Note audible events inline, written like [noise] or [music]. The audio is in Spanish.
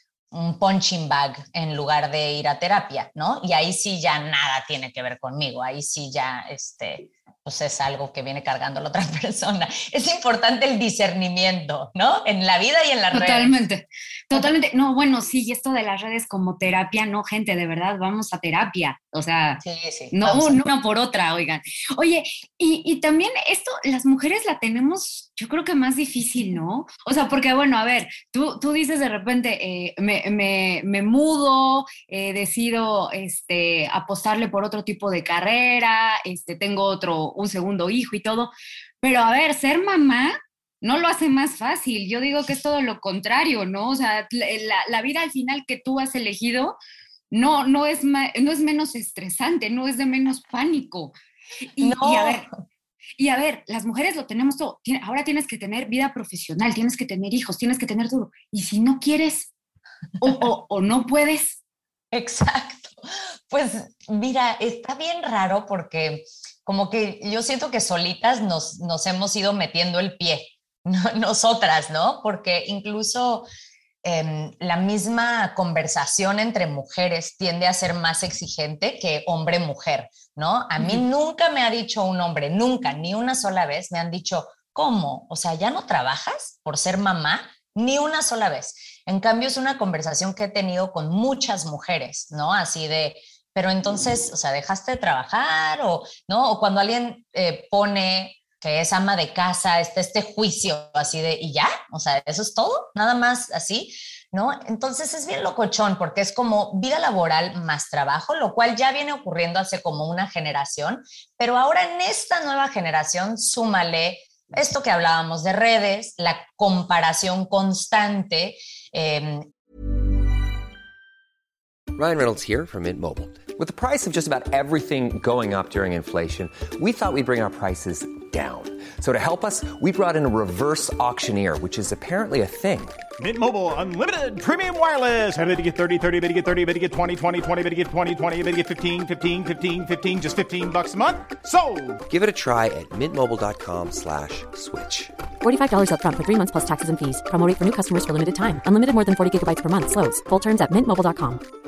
un punching bag en lugar de ir a terapia, ¿no? Y ahí sí ya nada tiene que ver conmigo, ahí sí ya, este, pues es algo que viene cargando la otra [laughs] persona. Es importante el discernimiento, ¿no? En la vida y en la. Totalmente, totalmente. No, bueno, sí, y esto de las redes como terapia, no, gente, de verdad, vamos a terapia. O sea, no una por otra, oigan. Oye, y, y también esto, las mujeres la tenemos yo creo que más difícil, ¿no? O sea, porque bueno, a ver, tú, tú dices de repente, eh, me, me, me, mudo, eh, decido este, apostarle por otro tipo de carrera, este, tengo otro, un segundo hijo y todo, pero a ver, ser mamá no lo hace más fácil. Yo digo que es todo lo contrario, ¿no? O sea, la, la vida al final que tú has elegido no, no, es, no es menos estresante, no es de menos pánico. Y, no. y a ver, y a ver, las mujeres lo tenemos todo. Ahora tienes que tener vida profesional, tienes que tener hijos, tienes que tener todo. Y si no quieres o, o, no puedes. Exacto. Pues mira, está bien raro porque como que yo siento que solitas nos, nos hemos ido metiendo el pie, [laughs] nosotras, ¿no? Porque incluso Em, la misma conversación entre mujeres tiende a ser más exigente que hombre-mujer, ¿no? A mí nunca me ha dicho un hombre, nunca, ni una sola vez me han dicho, ¿cómo? O sea, ¿ya no trabajas por ser mamá? Ni una sola vez. En cambio, es una conversación que he tenido con muchas mujeres, ¿no? Así de, pero entonces, o sea, dejaste de trabajar o, ¿no? O cuando alguien eh, pone es ama de casa, está este juicio así de, y ya, o sea, eso es todo, nada más así, ¿no? Entonces es bien locochón porque es como vida laboral más trabajo, lo cual ya viene ocurriendo hace como una generación, pero ahora en esta nueva generación, súmale esto que hablábamos de redes, la comparación constante. Eh, Ryan Reynolds here from Mint Mobile. With the price of just about everything going up during inflation, we thought we'd bring our prices down. So to help us, we brought in a reverse auctioneer, which is apparently a thing. Mint Mobile unlimited premium wireless. Ready to get 30, 30, bit to get 30, bit to get 20, 20, 20, bit to get 20, 20, bit to get 15, 15, 15, 15 just 15 bucks a month. So, Give it a try at mintmobile.com/switch. slash $45 upfront for 3 months plus taxes and fees. Promo rate for new customers for limited time. Unlimited more than 40 gigabytes per month slows. Full terms at mintmobile.com.